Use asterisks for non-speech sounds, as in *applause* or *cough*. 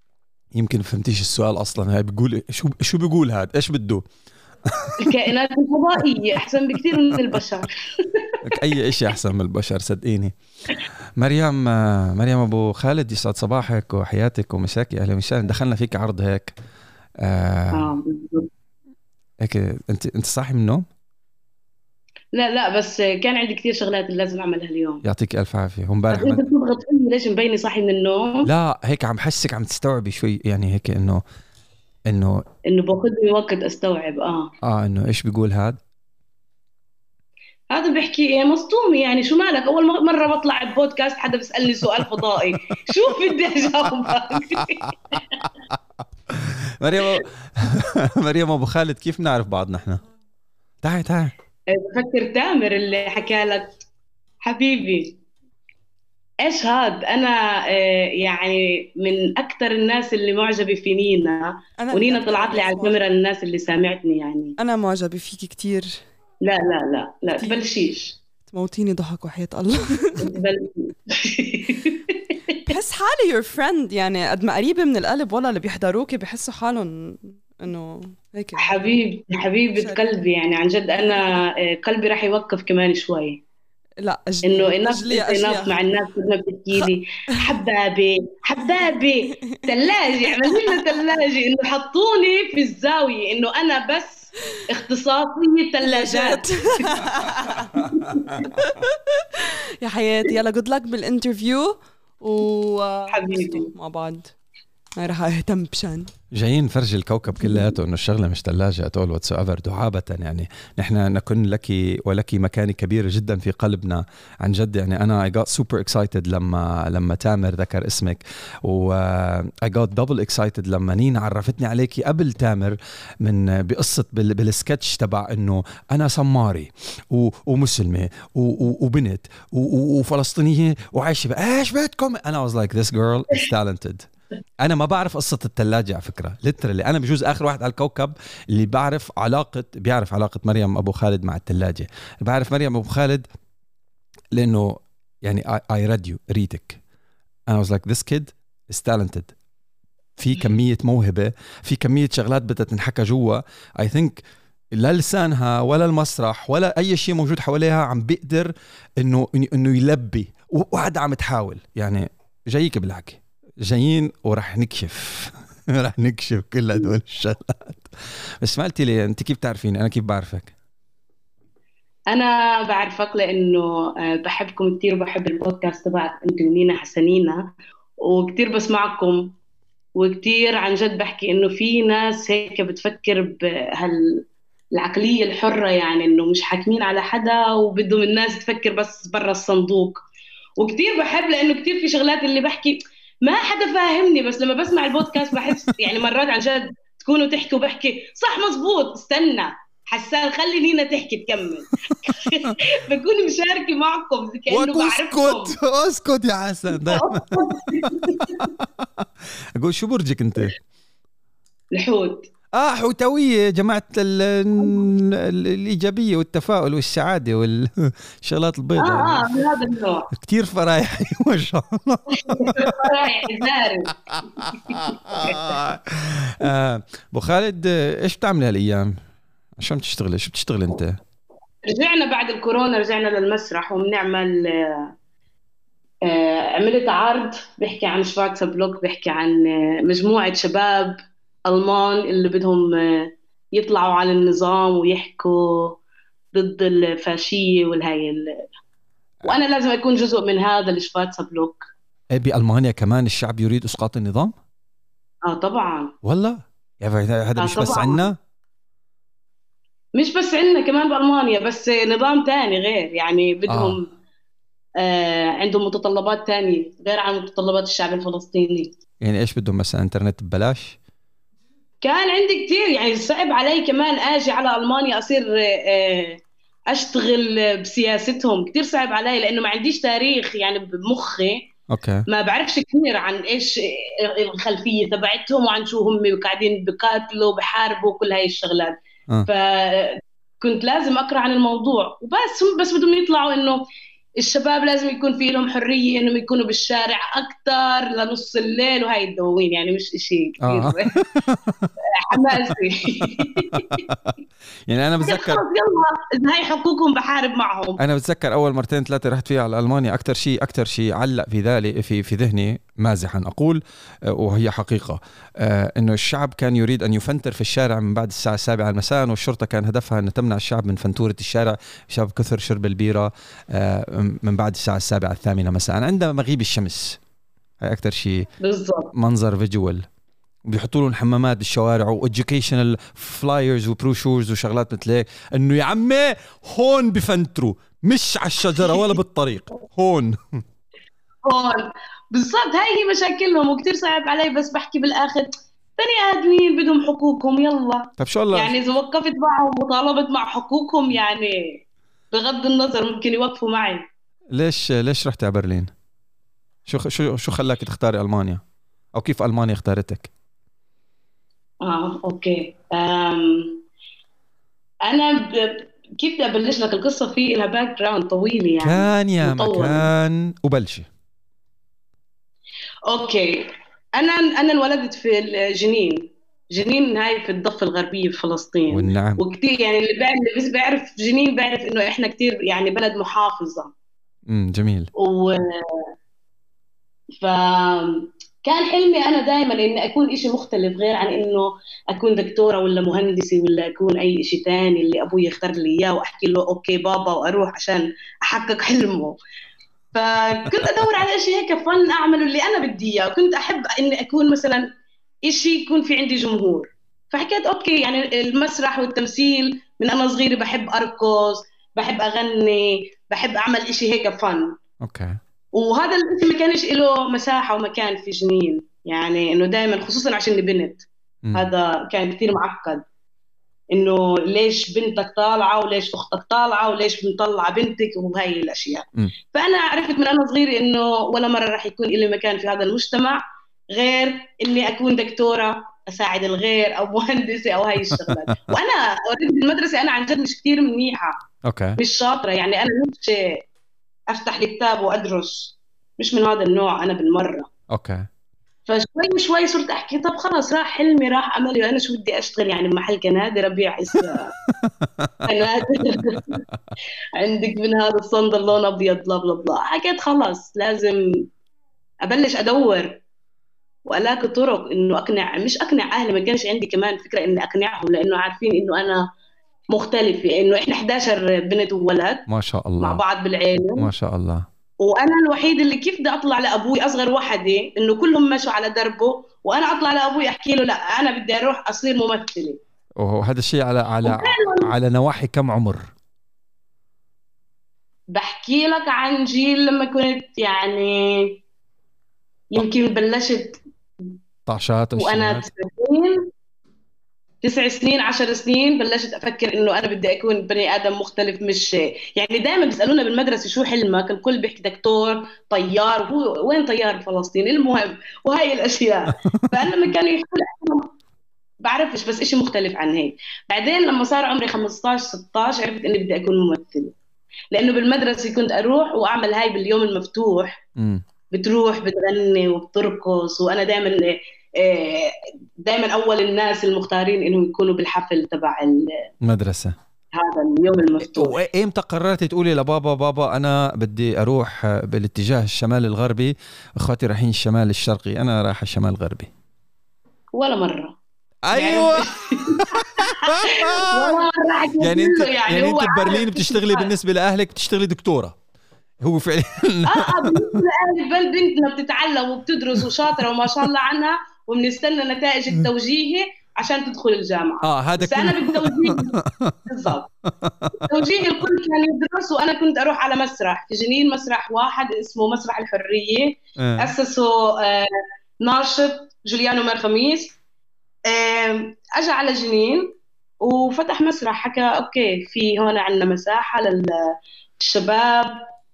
يمكن فهمتيش السؤال أصلا. هاي بيقول شو شو بيقول هذا إيش بده؟ الكائنات الفضائية أحسن بكثير من البشر. أي شيء أحسن من البشر صدقيني. مريم مريم أبو خالد يسعد صباحك وحياتك ومساكي أهلا وسهلا دخلنا فيك عرض هيك. آه, آه، هيك أنت أنت صاحي من النوم؟ لا لا بس كان عندي كثير شغلات لازم أعملها اليوم. يعطيك ألف عافية. هم امبارح انت بتضغط فيني ليش مبيني صاحي من النوم؟ لا هيك عم حسك عم تستوعبي شوي يعني هيك إنه إنه إنه باخذ وقت أستوعب آه. آه إنه إيش بيقول هذا هذا بيحكي إيه مصدوم يعني شو مالك؟ أول مرة بطلع ببودكاست حدا بيسألني سؤال فضائي. *laughs* شو بدي أجاوبك؟ *laughs* مريم *laughs* مريم أبو خالد كيف نعرف بعض نحن تعي تعي. بفكر تامر اللي حكى لك حبيبي. إيش هاد أنا آه، يعني من أكثر الناس اللي معجبة في نينا. أنا ونينا طلعت لي على الكاميرا الناس اللي سامعتني يعني. أنا معجبة فيكي كثير لا لا لا لا تبلشيش. تموتيني ضحك وحياة الله. *laughs* بحس حالي يور فريند يعني قد ما قريبة من القلب والله اللي بيحضروكي بحسوا حالهم إنه هيك. حبيب حبيبة قلبي يعني. عن جد أنا آه، قلبي راح يوقف كمان شوي. لا إنه الناس الناس مع الناس كلها بتحكي لي *laughs* حبابي حبابي ثلاجة اعملوا لنا ثلاجة. إنه حطوني في الزاوية إنه أنا بس اختصاصي ثلاجات. *laughs* يا حياتي يلا جود لك بالانترفيو و حبيبي. مع بعض. رح أهتم بشان. جايين نفرجي الكوكب كلياته إنه الشغلة مش ثلاجه اتول واتس ايفر دعابة يعني. نحن نكون لك ولك مكانه كبيره جدا في قلبنا. عن جد يعني أنا اي جوت سوبر اكسايتد لما لما تامر ذكر اسمك و اي جوت دبل اكسايتد لما نينا عرفتني عليكي قبل تامر من بقصة بال بالسكتش تبع إنه أنا سماري و... ومسلمة و... و... وبنت و... وفلسطينية وعايشة إيش بدكم؟ أنا واز لايك ذس جيرل از تالنتد أنا ما بعرف قصة الثلاجه على فكرة. ليترلي أنا بجوز آخر واحد على الكوكب اللي بعرف علاقة بيعرف علاقة مريم أبو خالد مع الثلاجه بعرف مريم أبو خالد لأنه يعني اي ريد يو ريدك أنا واز لايك ذس كيد از تالنتد في كمية موهبة في كمية شغلات بدها تنحكى جوا. اي ثينك لا لسانها ولا المسرح ولا أي شيء موجود حواليها عم بيقدر إنه إنه يلبي. وقاعدة عم تحاول. يعني جايك بالحكي جايين ورح نكشف. *laughs* رح نكشف كل هدول الشغلات. بس ما قلتي لي انت كيف تعرفيني أنا كيف بعرفك؟ أنا بعرفك لأنه آه، بحبكم كثير وبحب البودكاست تبعك انت ونينا حسنينا وكثير بسمعكم وكثير عن جد بحكي إنه في ناس هيك بتفكر بهال العقلية الحرة يعني إنه مش حاكمين على حدا وبدهم الناس تفكر بس برا الصندوق. وكثير بحب لأنه كثير في شغلات اللي بحكي ما حدا فاهمني بس لما بسمع البودكاست بحس يعني مرات عن جد تكونوا تحكوا بحكي. صح مزبوط استنى. حسان خلي نينا تحكي تكمل. *laughs* بكون مشاركة معكم كأنه بعرفكم. اسكت. اسكت يا حسن. *laughs* أقول شو برجك أنت؟ الحوت آه حوتوية جماعة ال ال الإيجابية والتفاؤل والسعادة والشغلات البيضاء آه آه من هذا النوع كثير فرايح *laughs* ما شاء الله فرايح زارب *laughs* آه، أبو خالد إيش بتعمل هالأيام؟ شو عم تشتغلي؟ شو بتشتغل أنت؟ رجعنا بعد الكورونا رجعنا للمسرح وبنعمل آه، عملت عرض بيحكي عن شفارتسا بلوك بيحكي عن آه، مجموعة شباب ألمان اللي بدهم آه، يطلعوا على النظام ويحكوا ضد الفاشية والهاي ال... وأنا لازم أكون جزء من هذا الشفارتسا بلوك إيه بألمانيا كمان الشعب يريد إسقاط النظام؟ آه طبعا والله؟ يعني هذا آه مش بس. عنا؟ مش بس عندنا كمان بألمانيا بس نظام تاني غير يعني بدهم آه. عندهم متطلبات تانية غير عن متطلبات الشعب الفلسطيني يعني إيش بدهم مثلا إنترنت ببلاش؟ كان عندي كتير يعني صعب علي كمان آجي على ألمانيا أصير آه، أشتغل بسياستهم. كتير صعب علي لأنه ما عنديش تاريخ يعني بمخي. أوكي. ما بعرفش كثير عن إيش الخلفية تبعتهم وعن شو هم قاعدين بقاتلوا بحاربوا كل هاي الشغلات. آه. فكنت لازم أقرأ عن الموضوع. وبس هم بس بدهم يطلعوا إنه الشباب لازم يكون في لهم حرية إنهم يكونوا بالشارع أكثر لنص الليل وهاي الدواوين يعني مش إشي كثير آه. *laughs* حماسي. *laughs* يعني أنا بتذكر يلا اذا هاي حقوقهم بحارب معهم. أنا بتذكر أول مرتين ثلاثة رحت فيها على المانيا أكثر شيء أكثر شيء علق في ذلك في في ذهني مازحا. أقول آه، وهي حقيقة آه، إنه الشعب كان يريد أن يفنتر في الشارع من بعد الساعة السابعة مساء والشرطة كان هدفها أن تمنع الشعب من فنتورة الشارع بسبب كثر شرب البيرة آه، من بعد الساعة السابعة الثامنة مساء. عند مغيب الشمس هاي أكثر شيء بالضبط. منظر فيجوال بيحطوا لهم حمامات بالشوارع واديوكيشنال فلايرز وبروشورز وشغلات مثل هيك. إنه يا عمي هون بفنتروا مش على الشجرة ولا بالطريق هون. هون. بالضبط هاي هي مشاكلهم وكثير صعب علي بس بحكي بالآخر بني آدمين بدهم حقوقهم يلا. طيب شو الله؟ يعني إذا وقفت معهم وطالبت مع حقوقهم يعني بغض النظر ممكن يوقفوا معي. ليش ليش رحت على برلين؟ شو شو شو خلاك تختاري ألمانيا؟ أو كيف ألمانيا اختارتك؟ آه أوكي. أم أنا ب... كيف بدي أبلش لك القصة؟ في لها باك جراوند طويله يعني. كان يا. مكان وبلشي. أوكي. أنا أنا انولدت في جنين. جنين هاي في الضفة الغربية في فلسطين. والنعم. وكثير يعني اللي بيعرف بس بيعرف جنين بيعرف إنه إحنا كثير يعني بلد محافظة. امم جميل. و ف كان حلمي أنا دائما اني أكون إشي مختلف غير عن إنه أكون دكتورة ولا مهندسة ولا أكون أي شيء ثاني اللي أبوي يختار لي إياه وأحكي له أوكي بابا وأروح عشان أحقق حلمه. فكنت أدور على شيء هيك فن أعمله اللي أنا بدي إياه. كنت أحب إني أكون مثلا شيء يكون في عندي جمهور. فحكيت أوكي يعني المسرح والتمثيل من أنا صغيرة بحب أرقص بحب أغني بحب أعمل إشي هيك فن. أوكي. وهذا الإشي ما كانش له مساحة ومكان في جنين. يعني إنه دائما خصوصا عشان بنت مم. هذا كان كثير معقد. إنه ليش بنتك طالعة وليش أختك طالعة وليش مطلعه بنتك وهي الأشياء. مم. فأنا عرفت من أنا صغيرة إنه ولا مرة راح يكون لي مكان في هذا المجتمع غير إني أكون دكتورة أساعد الغير أو *laughs* مهندسة أو هاي الشغلات. *laughs* وأنا اوريدي بالمدرسة أنا عن جد مش كثير منيحة. أوكي. مش شاطرة. يعني أنا مش أفتح لي كتاب وأدرس. مش من هذا النوع أنا بالمرة. أوكي. فشوي شوي صرت أحكي طب خلص راح حلمي راح أملي أنا شو بدي أشتغل؟ يعني بمحل كنادر ابيع *laughs* كنادر عندك من هذا الصندل لون أبيض بلا بلا بلا. حكيت خلص لازم أبلش أدور. وألاقي طرق إنه أقنع مش أقنع أهلي ما كانش عندي كمان فكرة إني أقنعهم لأنه عارفين إنه أنا مختلفة. إنه إحنا 11 بنت وولد ما شاء مع الله بعض بالعيلة. ما شاء الله. وأنا الوحيد اللي كيف بدي أطلع لأبوي؟ أصغر وحده إنه كلهم مشوا على دربه وأنا أطلع لأبوي أحكي له لا أنا بدي أروح أصير ممثلة. وهذا الشيء على على على نواحي كم عمر؟ بحكي لك عن جيل لما كنت يعني يمكن بلشت طعشات وأنا وشيات تسع سنين عشر سنين بلشت أفكر إنه أنا بدي أكون بني آدم مختلف مش يعني دائما بيسألونا بالمدرسة شو حلمك؟ الكل بيحكي دكتور طيار هو وين طيار فلسطين؟ المهم وهي الأشياء. *laughs* فأنا لما كانوا يحكوا بعرفش بس إشي مختلف عن هيك. بعدين لما صار عمري 15 16 عرفت إني بدي أكون ممثلة. لأنه بالمدرسة كنت أروح وأعمل هاي باليوم المفتوح. بتروح بتغني وبترقص وأنا دائما دائما أول الناس المختارين انهم يكونوا بالحفل تبع ال- مدرسة. هذا اليوم المفتوح. وايمتى قررتي تقولي لبابا بابا أنا بدي أروح بالاتجاه الشمال الغربي؟ اخواتي رايحين الشمال الشرقي أنا رايح الشمال الغربي. ولا مرة. أيوه. *laughs* حكيت يعني انت له يعني أنت ببرلين بتشتغلي بالنسبة لأهلك بتشتغلي دكتورة. هو فعليا. آه آه بالنسبة لأهلي بل بنتنا بتتعلم وبتدرس وشاطرة وما شاء الله عنها وبنستنى نتائج التوجيهي عشان تدخل الجامعة. آه هذا بس أنا كله. بالتوجيه *laughs* بالضبط. توجيه الكل كان يدرس وأنا كنت أروح على مسرح. في جنين مسرح واحد اسمه مسرح الحرية. آه. أسسه آه، ناشط جوليانو مار خميس آه، أجى على جنين وفتح مسرح. حكى أوكي في هون عندنا مساحة للشباب.